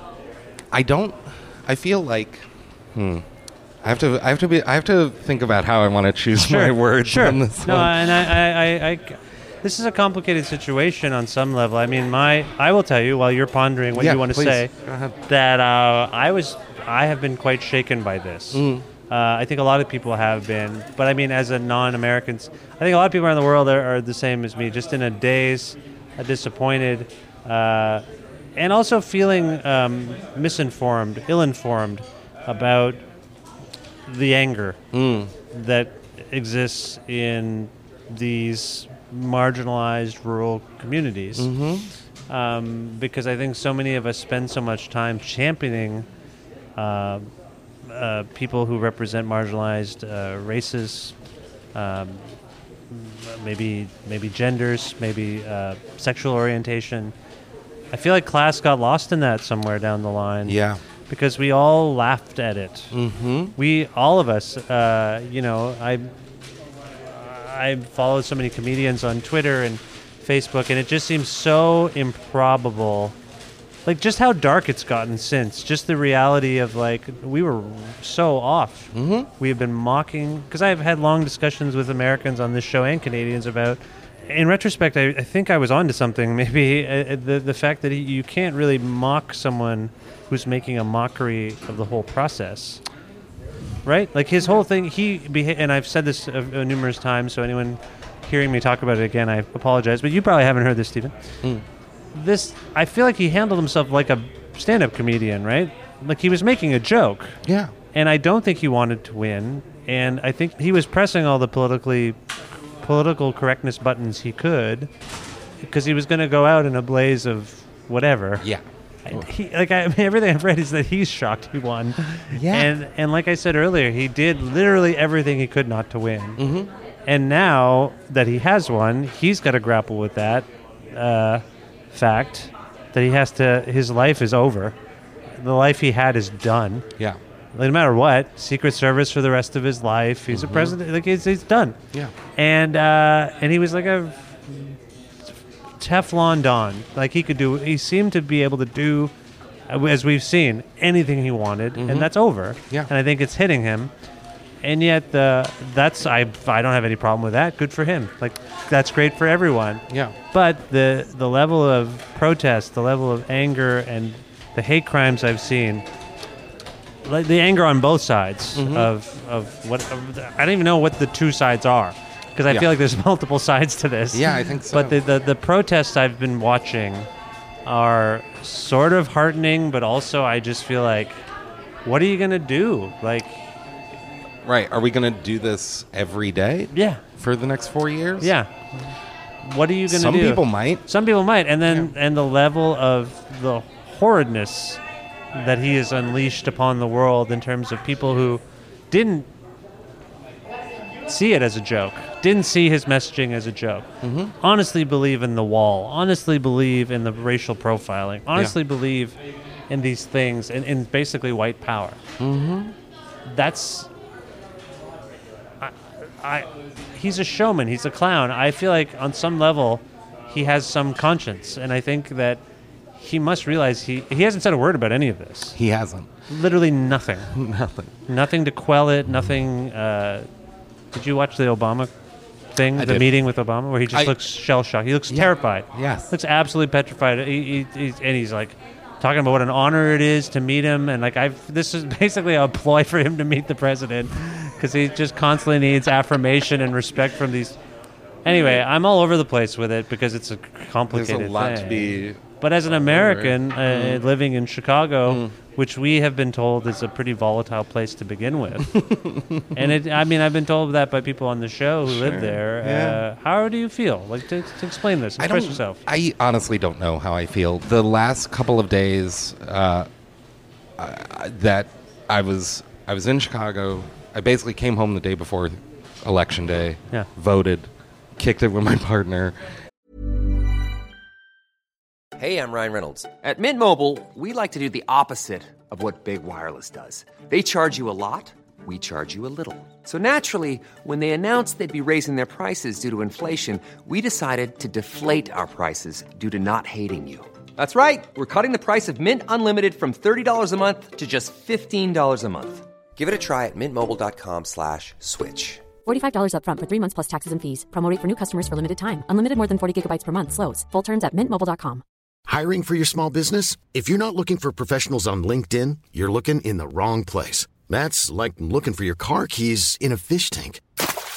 I don't I feel like hmm I have to I have to be I have to think about how I want to choose my words Sure. on this no, one. and I, I, I, I, this is a complicated situation on some level. I mean, my, I will tell you while you're pondering what Yeah, you want to please. say, Go ahead. that uh, I was, I have been quite shaken by this. Mm. Uh, I think a lot of people have been, but I mean, as a non-Americans, I think a lot of people around the world are, are the same as me, just in a daze, a disappointed, uh, and also feeling um, misinformed, ill-informed about the anger that exists in these marginalized rural communities. Um, because I think so many of us spend so much time championing uh, uh, people who represent marginalized uh, races, um, m- maybe maybe genders, maybe uh, sexual orientation. I feel like class got lost in that somewhere down the line. Yeah. because we all laughed at it. Mm-hmm. We all of us, uh, you know, I I follow so many comedians on Twitter and Facebook, and it just seems so improbable. Like just how dark it's gotten since. Just the reality of like we were so off. Mm-hmm. We have been mocking because I've had long discussions with Americans on this show and Canadians about. In retrospect, I, I think I was onto something. Maybe uh, uh, the the fact that you can't really mock someone who's making a mockery of the whole process right? Like his whole thing, he beha- and I've said this uh, uh, numerous times. So anyone hearing me talk about it again, I apologize. But you probably haven't heard this, Stephen. this, I feel like he handled himself like a stand-up comedian, right? Like he was making a joke, Yeah. and I don't think he wanted to win. And I think he was pressing all the politically political correctness buttons he could, because he was going to go out in a blaze of whatever. Yeah. I- he, like I, I mean, everything I've read is that he's shocked he won. Yeah. And and like I said earlier, he did literally everything he could not to win. Mm-hmm. And now that he has won, he's got to grapple with that uh, fact that he has to. His life is over. The life he had is done. Yeah. Like, no matter what, Secret Service for the rest of his life. He's a president. Like he's, he's done. Yeah. And uh, and he was like a Teflon Don. Like he could do. He seemed to be able to do, uh, as we've seen, anything he wanted, and that's over. Yeah. And I think it's hitting him. And yet, uh, that's I. I don't have any problem with that. Good for him. Like that's great for everyone. Yeah. But the the level of protest, the level of anger, and the hate crimes I've seen, like the anger on both sides Mm-hmm. of of what of the- I don't even know what the two sides are because I Yeah. feel like there's multiple sides to this. Yeah, I think so. But the, the the protests I've been watching are sort of heartening, but also I just feel like, what are you gonna do? Like, Right. Are we going to do this every day yeah, for the next four years? yeah. What are you gonna Some do? people might. Some people might, and then and the level of the horridness that he has unleashed upon the world in terms of people who didn't see it as a joke, didn't see his messaging as a joke, honestly believe in the wall, honestly believe in the racial profiling, honestly believe in these things, and in basically white power. That's I, he's a showman. He's a clown. I feel like on some level, he has some conscience, and I think that he must realize he he hasn't said a word about any of this. He hasn't. Literally nothing. Nothing. nothing to quell it. Nothing. Uh, did you watch the Obama thing? I the did. meeting with Obama, where he just I- looks shell shocked. He looks terrified. Yes. Looks absolutely petrified. He, he, he's, and he's like talking about what an honor it is to meet him, and like I've this is basically a ploy for him to meet the president because he just constantly needs affirmation and respect from these. Anyway, I'm all over the place with it because it's a complicated. lot to thing. be But as an American uh, Mm. living in Chicago, which we have been told is a pretty volatile place to begin with, and it, I mean, I've been told that by people on the show who live there. Yeah. Uh, how do you feel? Like, to, to explain this, I express don't. yourself. I honestly don't know how I feel. The last couple of days uh, I, that I was I was in Chicago. I basically came home the day before election day. Yeah. Voted, kicked it with my partner. Hey, I'm Ryan Reynolds. At Mint Mobile, we like to do the opposite of what Big Wireless does. They charge you a lot, we charge you a little. So naturally, when they announced they'd be raising their prices due to inflation, we decided to deflate our prices due to not hating you. That's right. We're cutting the price of Mint Unlimited from $30 a month to just $15 a month. Give it a try at mintmobile.com slash switch. $45 upfront for three months plus taxes and fees. Promo rate for new customers for limited time. Unlimited more than 40 gigabytes per month. Slows. Full terms at mintmobile.com. Hiring for your small business? If you're not looking for professionals on LinkedIn, you're looking in the wrong place. That's like looking for your car keys in a fish tank.